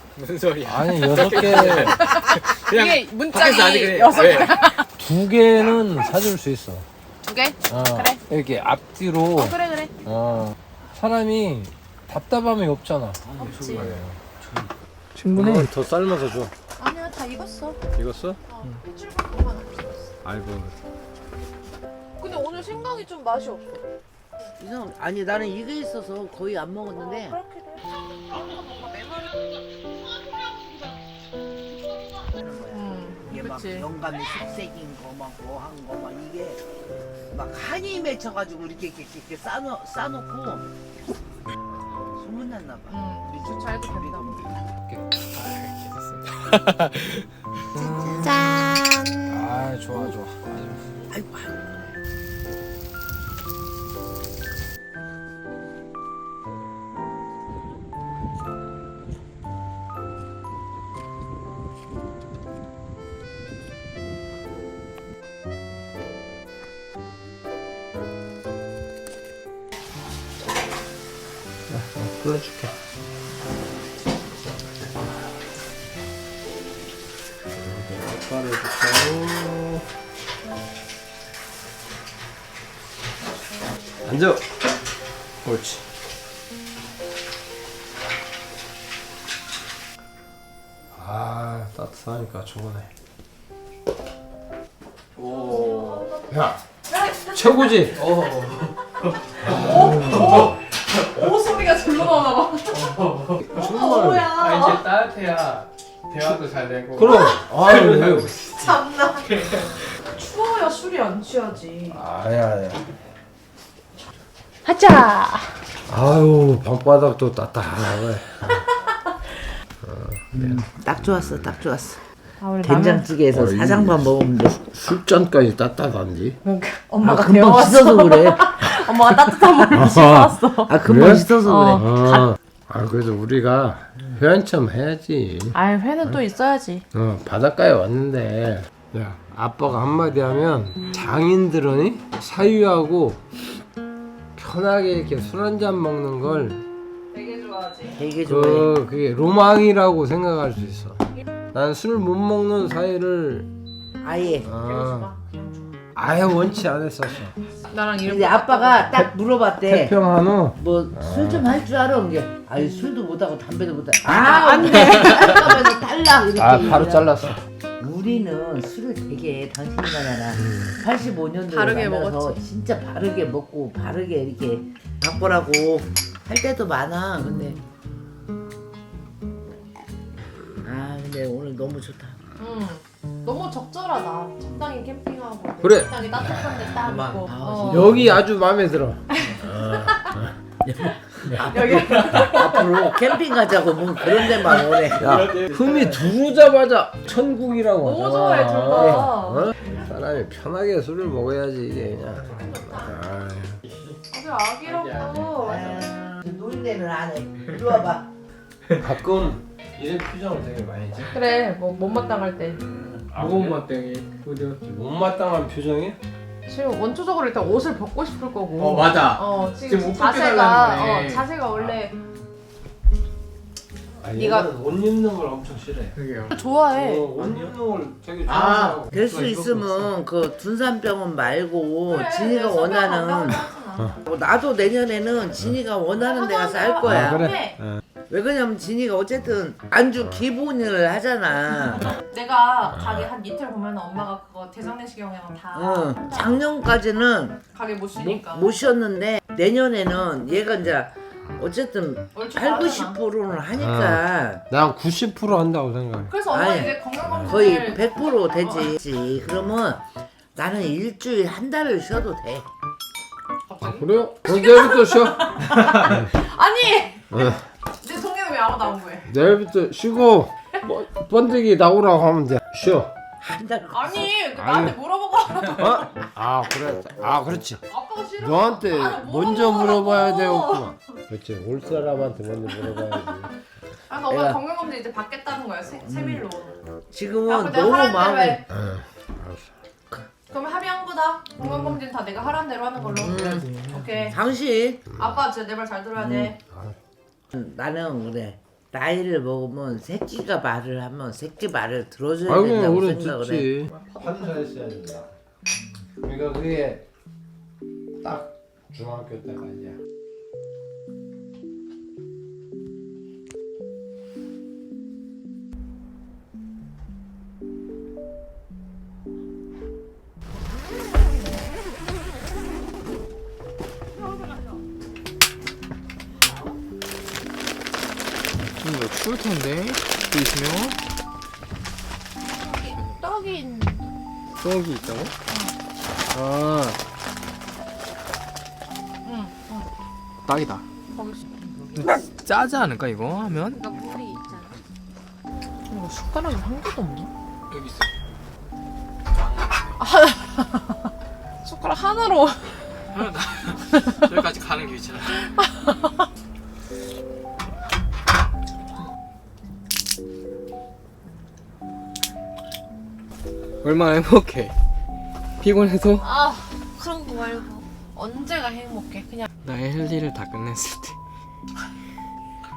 무슨 소리야 아니 여섯 개 그냥 이게 밖에서 아직 문짝이 그래. 여섯 네. 두 개는 사줄 수 있어. 두 개? 어, 그래. 이렇게 앞뒤로 어 그래 그래 어, 사람이 답답함이 없잖아. 없지 충분해 더 삶아서 줘. 아니야 다 익었어 익었어? 어, 일주일밖에만 안 익었어 아이고. 근데 오늘 생강이 좀 맛이 없어 이상 아니 나는 이게 있어서 거의 안 먹었는데 그렇게 돼. 음 이게 막 그치 영감이 색색인 거막 뭐한 거 막 이게 막 한이 맺혀가지고 이렇게 이렇게 이렇게 싸놓 싸놓고 소문났나 봐. 음 됐다. 아, 괜찮습니다 짠아 좋아 좋아 아이고 아이고. 따뜻하니까 좋으네. 오. 야. 최고지. 어. 오 소리가 절로 나오나 봐 정말. 아 이제 따뜻해야 대화도 잘 되고 그럼. 아유. 아유. 참나 추워야 술이 안 취하지 아야 야. 하자 아유 방바닥도 따뜻하네. 딱 좋았어, 딱 좋았어. 아, 우리 된장찌개에서 어, 이- 사장만 먹으면 돼. 술잔까지 따뜻한지. 엄마가 아, 금방 데워왔어. 씻어서 그래. 엄마가 따뜻한 물로 씻어왔어. 아, 금방 그래? 씻어서 어. 그래. 아, 아 그래도 우리가 회한참 해야지. 아, 회는 또 있어야지. 어, 바닷가에 왔는데 야 아빠가 한마디 하면 장인들은 사유하고 편하게 이렇게 술 한잔 먹는 걸 되게. 되게 좋아해. 그, 그게 로망이라고 생각할 수 있어. 난 술 못 먹는 사이를 아예. 아, 아예 원치 않았었어. 나랑 이름 근데 아빠가 딱 물어봤대. 태평한우 뭐술 좀 할 줄 알아? 이게 아니 술도 못하고 담배도 못하고 아 안돼 하면서 탈락 이렇게 아 바로 얘기하고. 잘랐어. 우리는 술을 되게 음. 85년도에 바르게 만나서 먹었지. 진짜 바르게 먹고 바르게 이렇게 바꾸라고 할 때도 많아 근데 아 근데 오늘 너무 좋다 응. 너무 적절하다. 적당히 캠핑하고. 그래. 적당히 따뜻한 데딱 있고. 아, 어. 여기 아주 마음에 들어. 여기. 앞으로 캠핑 가자고 뭐 그런 데만 오래 야, 흠이 들어오자마자 천국이라고. 너무 좋아해, 둘 다. 어? 사람이 편하게 술을 먹어야지 이게 그냥. 아, 아주 아기라고. 아, 노인네는 안해 이리 와봐 가끔 이런 표정을 되게 많이 지. 그래, 뭐 못마땅할 때. 아고맛땡이 어디 갔지? 못마땅한 표정이? 지금 원초적으로 일단 옷을 벗고 싶을 거고. 어 맞아. 어, 지금, 지금 옷 자세가 벗겨달라는 거네. 어, 자세가 원래 아, 네가- 얘는 옷 입는 걸 엄청 싫어해. 그게요. 좋아해. 어, 옷 입는 걸 되게 아, 좋아하고. 될 수 있으면 그 둔산병원 말고 그래, 진이가 내안 원하는 나오잖 아. 어, 나도 내년에는 진이가 원하는 데 가서 할 거야. 아, 그래? 근데 어. 왜 그러냐면 진이가 어쨌든 안주 기본을 하잖아. 내가 가게 한 이틀 보면 엄마가 그거 대장내시경이랑 다 응. 작년까지는 가게 못 쉬니까. 못, 못 쉬었는데 내년에는 얘가 이제 어쨌든 얼추 8, 하잖아. 90%는 하니까 난90% 한다고 생각해. 그래서 엄마 아니, 이제 건강검진을 거의 100% 되지. 그러면 나는 일주일 한 달을 쉬어도 돼. 갑자기? 그래요? 내일부터 쉬어. 아니 어. 내 동네는 왜 아무도 안 구해? 내일부터 쉬고 번- 번데기 나오라고 하면 돼. 쉬어. 한 달. 아니 그 나한테 물어보고 하라고. 어? 아 그래. 아 그렇지. 아빠가 싫어. 너한테 먼저 물어봐야. 되겠구만. 그렇지. 올 사람한테 먼저 물어봐야지. 아, 엄마 내가- 건강검진 이제 받겠다는 거야 세, 세밀로. 지금은 아빠 내가 너무 하라는 대로 마음에 해. 응. 알았어. 그러면 합의한 거다. 건강검진 다 내가 하라는 대로 하는 걸로. 음. 오케이. 당신 아빠 진짜 내 말 잘 들어야 돼. 나는 그래 나이를 먹으면 새끼가 말을 하면 새끼 말을 들어줘야 아이고 된다고 오래 생각을 해. 듣지. 판사했어야 된다. 그러니까 그게 딱 중학교 때까지야. 이거 추울 텐데. 또 있으면 떡이 있는. 떡이 있다고? 아 응. 응. 딱이다. 거기 있어. 짜지 않을까 이거 하면? 그러니까 물이 있잖아. 이거 숟가락이 한 개도 없네. 여기 있어. 숟가락 하나로. 저기까지 가는 게 있잖아. 얼마나 행복해. 피곤해서 아 그런 거 말고 언제가 행복해? 그냥 나의 할 일을 다 끝냈을 때.